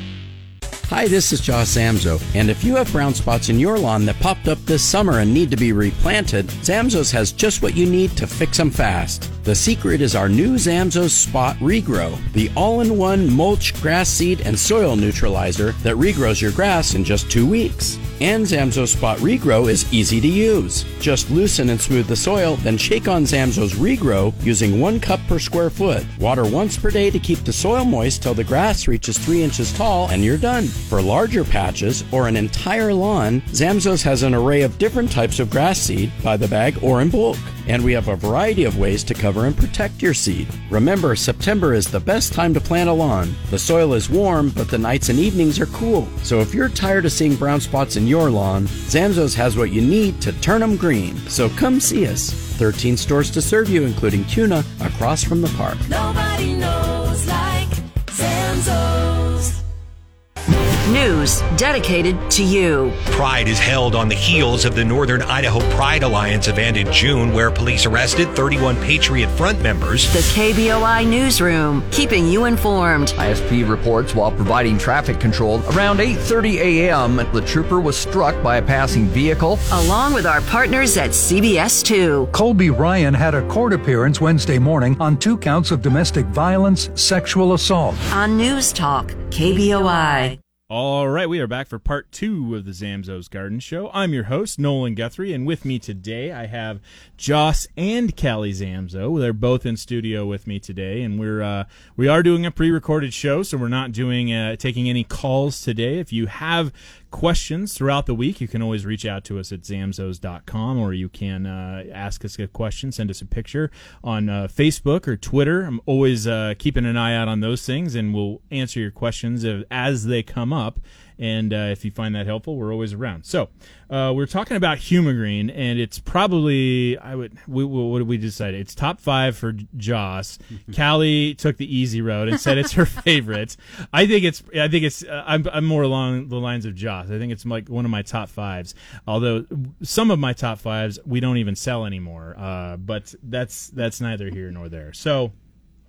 Hi, this is Josh Zamzow, and if you have brown spots in your lawn that popped up this summer and need to be replanted, Zamzows has just what you need to fix them fast. The secret is our new Zamzows Spot Regrow, the all-in-one mulch, grass seed, and soil neutralizer that regrows your grass in just two weeks. And Zamzows Spot Regrow is easy to use. Just loosen and smooth the soil, then shake on Zamzows Regrow using one cup per square foot. Water once per day to keep the soil moist till the grass reaches three inches tall, and you're done. For larger patches or an entire lawn, Zamzows has an array of different types of grass seed by the bag or in bulk. And we have a variety of ways to cover and protect your seed. Remember, September is the best time to plant a lawn. The soil is warm, but the nights and evenings are cool. So if you're tired of seeing brown spots in your lawn, Zamzows has what you need to turn them green. So come see us. 13 stores to serve you, including Kuna, across from the park. Nobody knows like Zamzows. News dedicated to you. Pride is held on the heels of the Northern Idaho Pride Alliance event in June, where police arrested 31 Patriot Front members. The KBOI Newsroom, keeping you informed. ISP reports while providing traffic control around 8:30 a.m. the trooper was struck by a passing vehicle. Along with our partners at CBS 2. Colby Ryan had a court appearance Wednesday morning on two counts of domestic violence, sexual assault. On News Talk, KBOI. All right, we are back for part two of the Zamzows Garden Show. I'm your host, Nolan Guthrie, and with me today I have Joss and Callie Zamzow. They're both in studio with me today, and we're uh, we are doing a pre-recorded show, so we're not doing uh, taking any calls today. If you have questions throughout the week, you can always reach out to us at zamzows.com or you can uh, ask us a question, send us a picture on uh, Facebook or Twitter. I'm always uh, keeping an eye out on those things and we'll answer your questions as they come up. And uh, if you find that helpful, we're always around. So uh, we're talking about Humagreen, and it's probably I would we, what did we decide? It's top five for Joss. Callie took the easy road and said it's her favorite. I think it's I think it's uh, I'm I'm more along the lines of Joss. I think it's like one of my top fives. Although some of my top fives we don't even sell anymore. Uh, but that's that's neither here nor there. So.